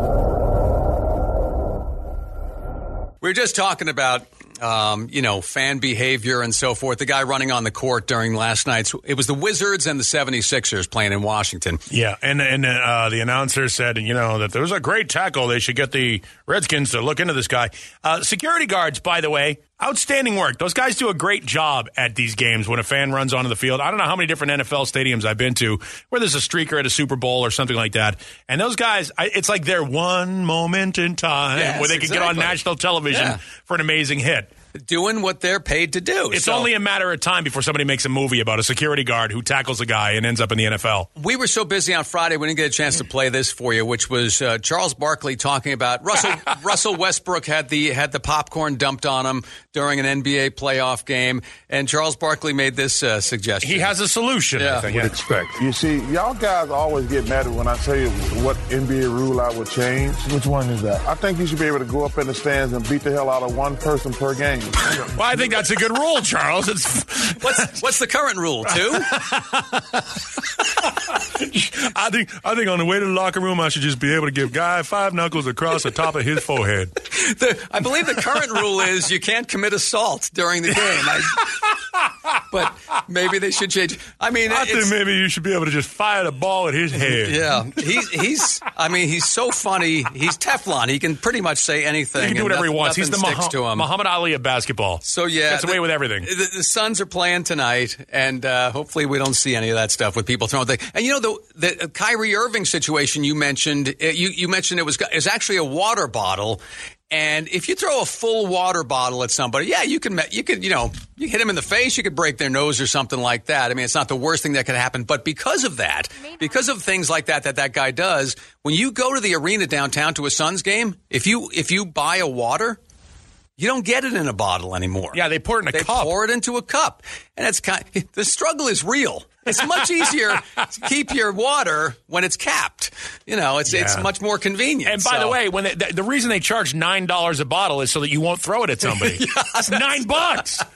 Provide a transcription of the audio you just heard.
We were just talking about, um, you know, fan behavior and so forth. The guy running on the court during last night's, it was the Wizards and the 76ers playing in Washington. Yeah, and and uh, the announcer said, you know, that there was a great tackle. They should get the Redskins to look into this guy. Uh, security guards, by the way, outstanding work. Those guys do a great job at these games when a fan runs onto the field. I don't know how many different NFL stadiums I've been to where there's a streaker at a Super Bowl or something like that, and those guys, I, it's like their one moment in time Yes, where they could get on exactly. national television Yeah. for an amazing hit. Doing what they're paid to do. It's So- only a matter of time before somebody makes a movie about a security guard who tackles a guy and ends up in the NFL. We were so busy on Friday, we didn't get a chance to play this for you, which was uh, Charles Barkley talking about Russell Russell Westbrook had the had the popcorn dumped on him during an NBA playoff game, and Charles Barkley made this uh, suggestion. He has a solution. I Yeah. think. You see, y'all guys always get mad when I tell you what NBA rule I would change. Which one is that? I think you should be able to go up in the stands and beat the hell out of one person per game. Well, I think that's a good rule, Charles. It's, what's what's the current rule? Two. I think I think on the way to the locker room, I should just be able to give guy five knuckles across the top of his forehead. The- I believe the current rule is you can't commit assault during the game. I- but maybe they should change. I mean, I it's- think maybe you should be able to just fire the ball at his head. Yeah, he's he's. I mean, he's so funny. He's Teflon. He can pretty much say anything. He and can do whatever he noth- wants. He's the nothing sticks Muhammad, to him. Muhammad Ali of basketball. So yeah, gets away the- with everything. The, the Suns are playing tonight, and uh, hopefully we don't see any of that stuff with people throwing things. And you know the the Kyrie Irving situation you mentioned. uh, You you mentioned it was is actually a water bottle. And if you throw a full water bottle at somebody, yeah, you can, me- you could, you know, you hit them in the face, you could break their nose or something like that. I mean, it's not the worst thing that could happen, but because of that, because of things like that that that guy does, when you go to the arena downtown to a Suns game, if you if you buy a water, you don't get it in a bottle anymore. Yeah, they pour it in a They cup. pour it into a cup, and it's kind. The struggle is real. It's much easier to keep your water when it's capped. You know, it's it's Yeah. much more convenient. And by so- the way, when they, the, the reason they charge nine dollars a bottle is so that you won't throw it at somebody. That's nine bucks.